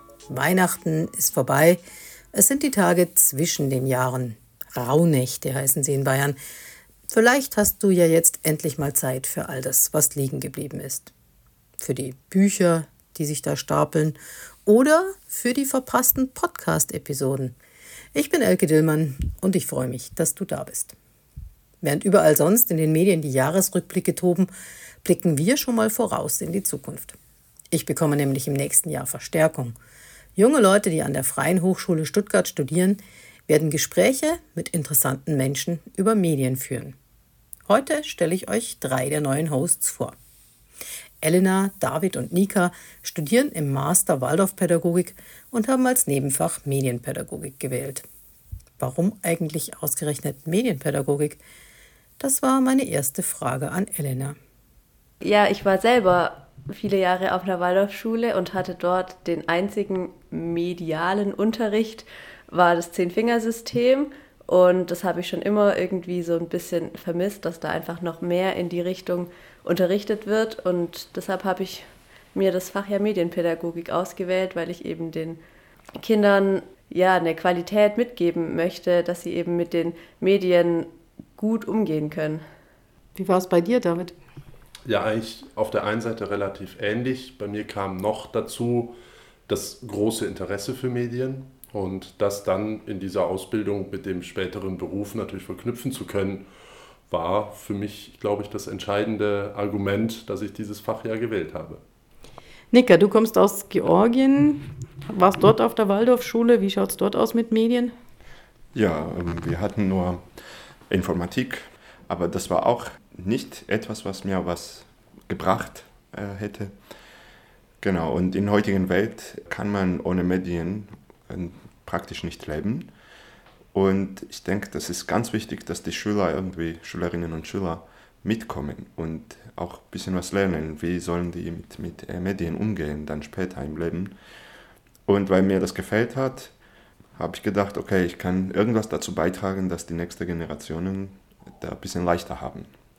Weihnachten ist vorbei. Es sind die Tage zwischen den Jahren. Rauhnächte heißen sie in Bayern. Vielleicht hast du ja jetzt endlich mal Zeit für all das, was liegen geblieben ist. Für die Bücher, die sich da stapeln oder für die verpassten Podcast-Episoden. Ich bin Elke Dillmann und ich freue mich, dass du da bist. Während überall sonst in den Medien die Jahresrückblicke toben, blicken wir schon mal voraus in die Zukunft. Ich bekomme nämlich im nächsten Jahr Verstärkung. Junge Leute, die an der Freien Hochschule Stuttgart studieren, werden Gespräche mit interessanten Menschen über Medien führen. Heute stelle ich euch drei der neuen Hosts vor. Elena, David und Nika studieren im Master Waldorfpädagogik und haben als Nebenfach Medienpädagogik gewählt. Warum eigentlich ausgerechnet Medienpädagogik? Das war meine erste Frage an Elena. Ja, ich war selber viele Jahre auf einer Waldorfschule und hatte dort den einzigen medialen Unterricht, war das Zehn-Fingersystem. Und das habe ich schon immer irgendwie so ein bisschen vermisst, dass da einfach noch mehr in die Richtung unterrichtet wird. Und deshalb habe ich mir das Fach ja Medienpädagogik ausgewählt, weil ich eben den Kindern ja eine Qualität mitgeben möchte, dass sie eben mit den Medien gut umgehen können. Wie war es bei dir, David? Ja, eigentlich auf der einen Seite relativ ähnlich. Bei mir kam noch dazu das große Interesse für Medien und das dann in dieser Ausbildung mit dem späteren Beruf natürlich verknüpfen zu können, war für mich, glaube ich, das entscheidende Argument, dass ich dieses Fach ja gewählt habe. Nika, du kommst aus Georgien, warst dort auf der Waldorfschule. Wie schaut es dort aus mit Medien? Ja, ähm, wir hatten nur Informatik, aber das war auch nicht etwas, was mir was gebracht äh, hätte. Genau, und in der heutigen Welt kann man ohne Medien äh, praktisch nicht leben. Und ich denke, das ist ganz wichtig, dass die Schüler irgendwie, Schülerinnen und Schüler, mitkommen und auch ein bisschen was lernen. Wie sollen die mit, mit äh, Medien umgehen, dann später im Leben. Und weil mir das gefällt hat, habe ich gedacht, okay, ich kann irgendwas dazu beitragen, dass die nächsten Generationen da ein bisschen leichter haben